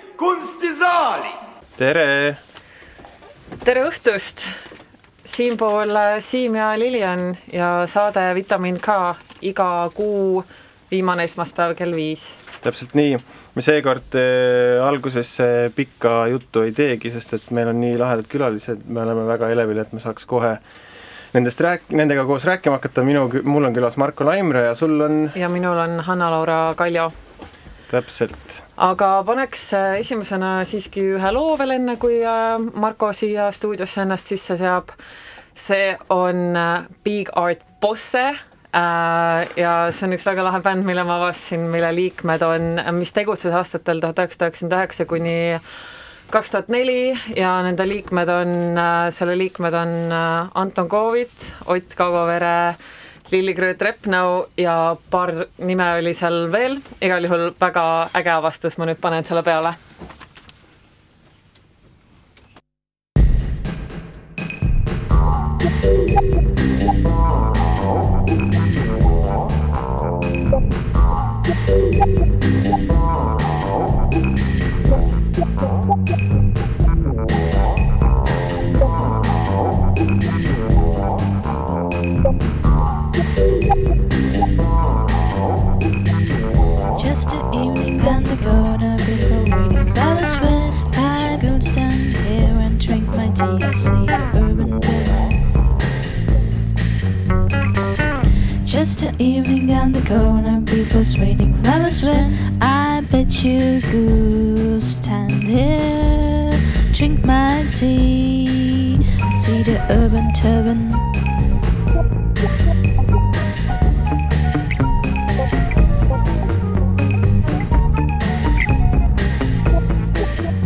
tere. tere õhtust. siinpool Siim ja Lilian ja saade Vitamin K iga kuu viimane esmaspäev kell viis. täpselt nii, me seekord äh, alguses äh, pikka juttu ei teegi, sest et meil on nii lahedad külalised, me oleme väga elevil, et me saaks kohe nendest rääk-, nendega koos rääkima hakata, minu, mul on külas Marko Laimre ja sul on? ja minul on Hanna-Laura Kaljo. Täpselt. aga paneks äh, esimesena siiski ühe loo veel enne, kui äh, Marko siia stuudiosse ennast sisse seab. see on äh, Big Art Bosse ja see on üks väga lahe bänd, mille ma avastasin, mille liikmed on, mis tegutses aastatel tuhat üheksasada üheksakümmend üheksa kuni kaks tuhat neli ja nende liikmed on, selle liikmed on Anton Koovit, Ott Kaugovere, Lilli Krööt-Repnau ja paar nime oli seal veel, igal juhul väga äge avastus, ma nüüd panen selle peale. Just an evening and the corner people waiting. That is when I could stand here and drink my tea. See the urban river. Just an evening and the corner people's waiting. That is when I bet you could stand here, drink my tea. See the urban turban.